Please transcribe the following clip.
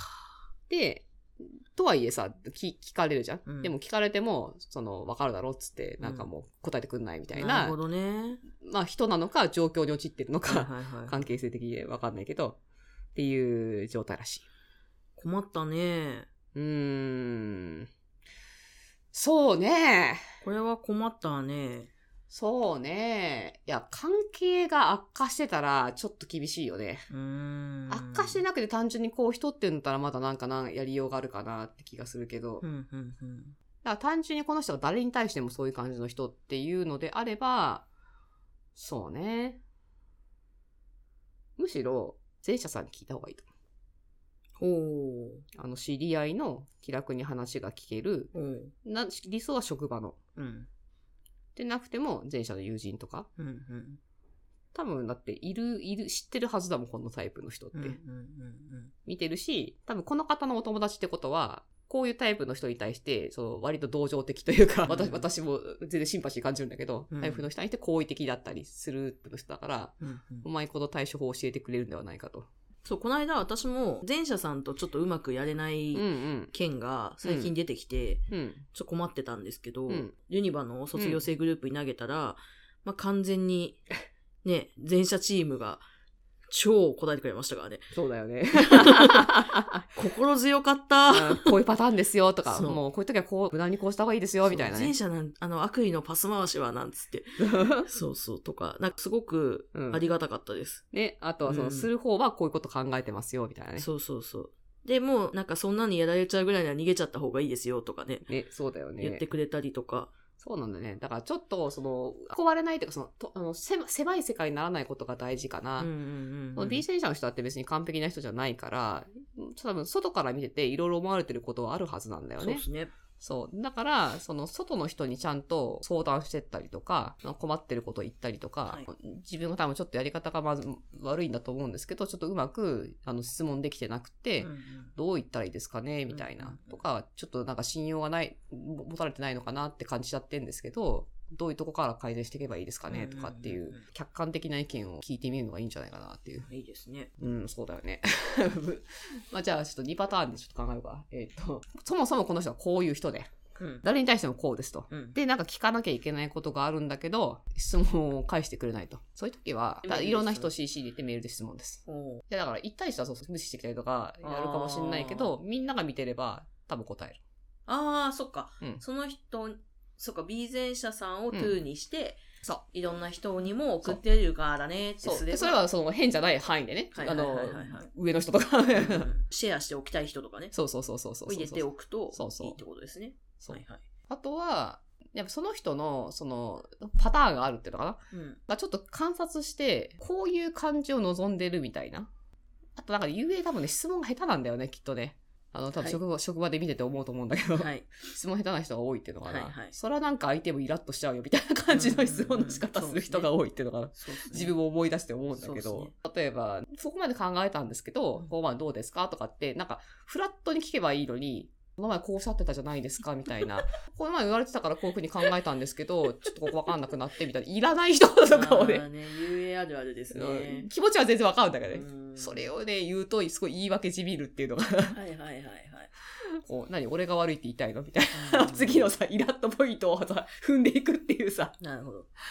で、とはいえさ、聞聞かれるじゃん。うんでも聞かれても、その、わかるだろうっつって、なんかもう答えてくんないみたいなな、るほどね。まあ人なのか、状況に陥ってるのはいか、はいはい関係性的にわかんないけど、っていう状態らしい。困ったね。うーん。そうね。これは困ったね。そうね。いや、関係が悪化してたら、ちょっと厳しいよね。うーん。悪化してなくて単純にこう人ってんだったらまだなんかな、やりようがあるかなって気がするけど。うんうんうん。だから単純にこの人が誰に対してもそういう感じの人っていうのであれば、そうね。むしろ、前者さんに聞いた方がいいと思ほう。う。あの、知り合いの気楽に話が聞ける。ほう。な理想は職場の。うん。でなくても、前者の友人とか。うんうん。多分、だって、いる、いる、知ってるはずだもん、このタイプの人って。うんうんうん見てるし、多分この方のお友達ってことは、こういうタイプの人に対して、そう、割と同情的というか、うん私、私も全然シンパシー感じるんだけど、うんタイプの人に対して好意的だったりする人だから、うんうんうんうまいこと対処法を教えてくれるんではないかと。そう、この間私も前者さんとちょっとうまくやれないうんうん。件が最近出てきて、うん。ちょっと困ってたんですけど、うんユニバの卒業生グループに投げたら、まあ完全に、ね、前者チームが超答えてくれましたからね。そうだよ ね。心強かった。うんこういうパターンですよとか、そうもうこういう時はこう、無難にこうした方がいいですよ、みたいなそうね前。者なん、あの、悪意のパス回しはなんつって。そうそう、とか、なんかすごくうんありがたかったです。 ね、あとはそうの、んする方はこういうこと考えてますよ、みたいなね。そうそうそう。でもう、なんかそんなにやられちゃうぐらいなら逃げちゃった方がいいですよとかね、ね、そうだよね。言ってくれたりとか。そうなんだね。だからちょっと、その、壊れないというか、その、とあの狭狭い世界にならないことが大事かな。うんうんうんその B 戦者の人だって別に完璧な人じゃないから、多分外から見てていろいろ思われてることはあるはずなんだよそうでね。すね。そう。だから、その外の人にちゃんと相談してったりとか、困ってること言ったりとか、はい自分が多分ちょっとやり方がまず悪いんだと思うんですけど、ちょっとうまくあの質問できてなくて、うんうんどう言ったらいいですかねみたいうんうんなう。んとか、ちょっとなんか信用がない、も持たれてないのかなって感じちゃってんですけど、どういうとこから改善していけばいいですかねうんうんとうんかっていう、客観的な意見を聞いてみるのがいいんじゃないかなっていう。いいですね。うん、そうだよね。 まあじゃあちょっと2パターンでちょっと考えようか。えっ、と、そもそもこの人はこういう人で、うん。誰に対してもこうですと。うん。で、なんか聞かなきゃいけないことがあるんだけど、質問を返してくれないと。そういう時は、だいろんな人を CC に入れてメールで質問です。おういやだから一対一はそうそう無視してきたりとかやるかもしれないけど、みんなが見てれば多分答える。ああ、そっか。うんその人、そっか、B 前者さんを to にして、そう。いろんな人にも送ってるからねってそう。すれでばそれはその変じゃない範囲でね。はいあはいはいのはいはい、上の人とか。うんシェアしておきたい人とかね、 そうそうそうそうそうを入れておくとそうそういいってことですね。そうはいはい。あとは、やっぱその人の、その、パターンがあるっていうのかな。うん。まあちょっと観察して、こういう感じを望んでるみたいな。あと、なんか、ゆえ多分ね、質問が下手なんだよね、きっとね。あの、多分職場、職場で見てて思うと思うんだけど、 はい。質問下手な人が多いっていうのかな。はいはいそれはなんか相手もイラッとしちゃうよ、みたいな感じの質問の仕方うんうんうんする人が多いっていうのかな。そうですね自分も思い出して思うんだけそうど、例えば、そこまで考えたんですけど、この前どうですかとかって、なんか、フラットに聞けばいいのに、この前こうおっしゃってたじゃないですかみたいな。 この前言われてたからこういうふうに考えたんですけど、ちょっとここわかんなくなってみたいな。いらない人とかをあねー、ね、UA あるあるですうんね。気持ちは全然わかるんだけどね。うんそれ。をね、言うと、すごい言い訳じみるっていうのが、はいはいはいこう、何、俺が悪いって言いたいのみたいはいな。。 次のうん。さ、イラッとポイントをさ、踏んでいくっていうさ。なるほど。